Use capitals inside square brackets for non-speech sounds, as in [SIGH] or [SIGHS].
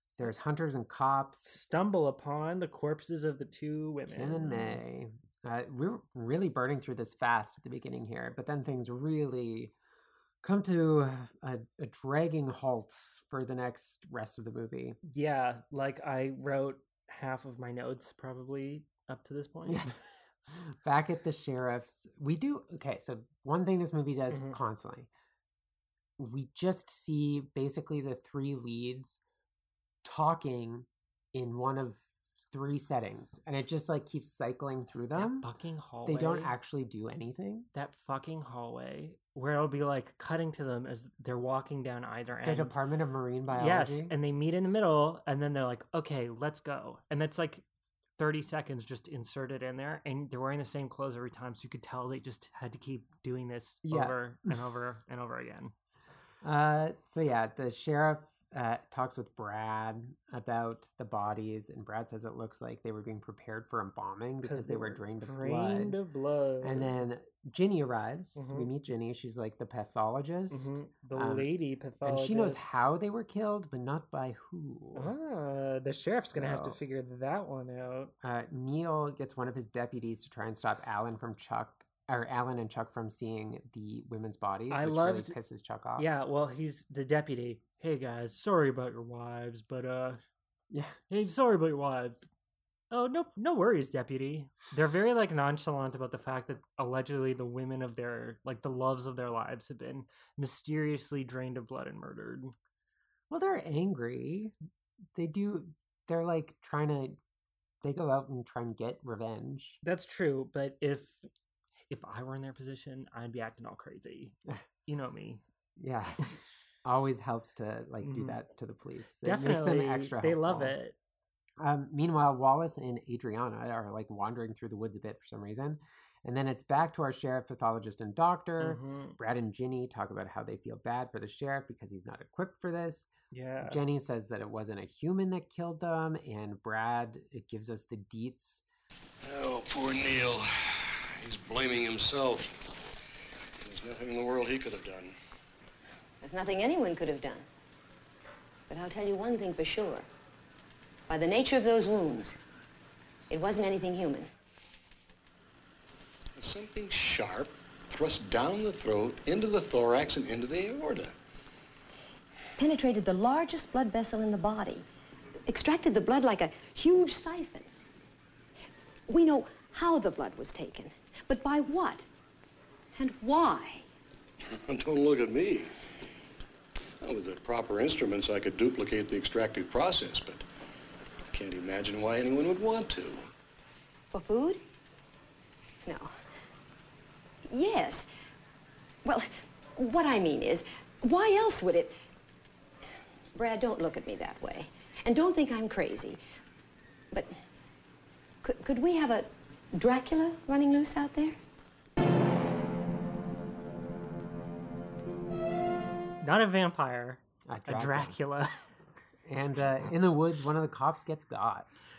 There's hunters and cops, stumble upon the corpses of the two women. Kim and May. Uh, we we're really burning through this fast at the beginning here, but then things really come to a, a dragging halt for the next rest of the movie. Yeah, like I wrote half of my notes probably up to this point. Yeah. [LAUGHS] Back at the sheriff's, we do okay. So one thing this movie does Mhm. constantly, we just see basically the three leads talking in one of three settings, and it just like keeps cycling through them. [LAUGHS] That fucking hallway. um, They don't actually do anything. that fucking hallway where it'll be like cutting to them as they're walking down either end. The Department of Marine Biology. Yes, and they meet in the middle, and then they're like, "Okay, let's go," and that's like thirty seconds just inserted in there, and they're wearing the same clothes every time, so you could tell they just had to keep doing this Yeah. over and over and [LAUGHS] over again. Uh, so yeah, the sheriff uh, talks with Brad about the bodies, and Brad says it looks like they were being prepared for embalming because they, were, drained of drained blood. of blood. And then Ginny arrives. We Mhm. meet Ginny. She's like the pathologist, Mhm, the um, lady and pathologist, she knows how they were killed, but not by who. Ah, the sheriff's gonna have to So- figure that one out. Uh, Neil gets one of his deputies to try and stop Alan from Chuck. Or Alan and Chuck from seeing the women's bodies, I which loved- really pisses Chuck off. Yeah, well, he's the deputy. Hey guys, sorry about your wives, but uh, yeah. hey, sorry about your wives. Oh no, no worries, deputy. They're very like nonchalant about the fact that allegedly the women of their like the loves of their lives have been mysteriously drained of blood and murdered. Well, they're angry. They do. They're like trying to. They go out and try and get revenge. That's true, but if if I were in their position, I'd be acting all [SIGHS] crazy. You know me. Yeah, [LAUGHS] [LAUGHS] always helps to like do Mhm. that to the police. It makes them Definitely, extra they love helpful. it. Um, meanwhile, Wallace and Adriana are like wandering through the woods a bit for some reason, and then it's back to our sheriff, pathologist, and doctor. Mhm, Brad and Ginny talk about how they feel bad for the sheriff because he's not equipped for this. Yeah. Jenny says that it wasn't a human that killed them, and Brad it gives us the deets Oh, poor Neil. He's blaming himself. There's nothing in the world he could have done. There's nothing anyone could have done. But I'll tell you one thing for sure. By the nature of those wounds, it wasn't anything human. Something sharp thrust down the throat, into the thorax, and into the aorta. [LAUGHS] Penetrated the largest blood vessel in the body, extracted the blood like a huge siphon. We know how the blood was taken, but by what? And why? Don't look at me. Well, with the proper instruments, I could duplicate the extractive process, but I can't imagine why anyone would want to. For food? No. Yes. Well, what I mean is, why else would it? Brad, don't look at me that way. And don't think I'm crazy. But could, could we have a Dracula running loose out there? Not a vampire. A A Dracula. Dracula. [LAUGHS] [LAUGHS] And uh, in the woods, one of the cops gets got.